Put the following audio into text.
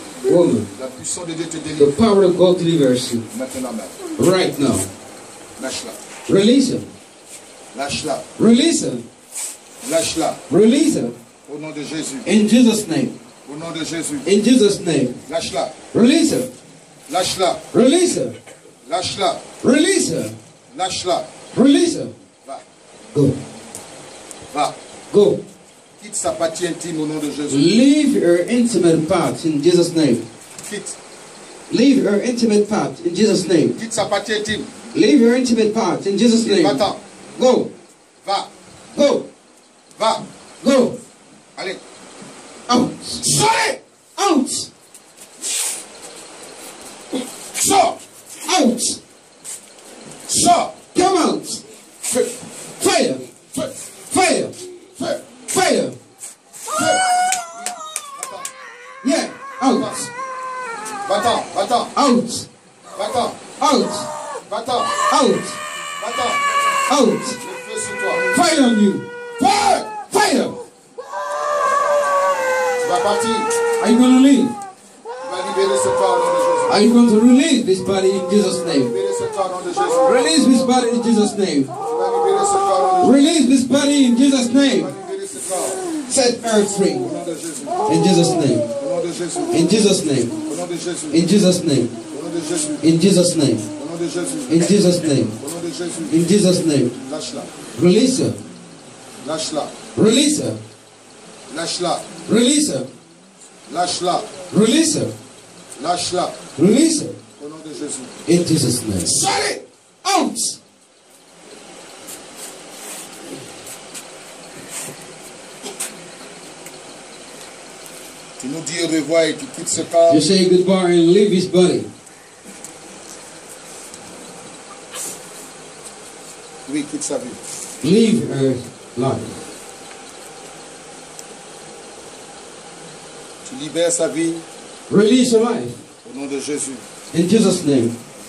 Woman, la puissance de Dieu te the délivre. power of God delivers you. Maintenant Right now. Lâche-la. Release her. Lâche-la. Release her. Lâche-la. Release her. Au nom de Jésus. In Jesus' name. Au nom de Jésus. In Jesus' name. Lâche-la. Release her. Lâche-la. Release her. Lâche-la. Release her. Lâche-la. Release her. Va. Go. Va. Go. Quitte sa partie intime au nom de Jésus. Leave her intimate part in Jesus' name. Quitte. Leave her intimate part in Jesus' name. Quitte sa partie intime. Leave her intimate part in Jesus' name. Va-t'en. Go. Va. Go. Va. Go. Allez. Out. Sortez. Out. Sors. Out. Sors. Come out. Feu. Fire. Feu. Fire. Feu. Fire. Yeah. Out. Va-t'en. Va-t'en. Out. Va-t'en. Out. Va-t'en. Out. Out. Le feu sur toi. Fire on you. Fire. Vas. Are you going to leave? Tu vas libérer ce corps au nom de Jésus. Are you going to release this body in Jesus' name? Libérer ce corps au nom de Jésus. Release this body in Jesus' name. Tu vas libérer ce corps au nom de Jésus. Release this body in Jesus' name. vas libérer ce corps Set her free. au nom de In Jesus' name. Au nom de Jésus. In Jesus' name. Au nom de Jésus. In Jesus' name. Au nom de Jésus. In Jesus' name. Au nom de Jésus. In Jesus' name. Au nom de Jésus. In Jesus' name. Release her. Release her. Release her. Release her. Release her. Au nom de Jésus. In Jesus' name. Sortez. Out. Tu nous dis au revoir et tu quittes ce corps. You say goodbye and leave his body. Oui, quitte sa vie. Leave her life. Tu libères sa vie Release her life. au nom de Jésus. In Jesus' name.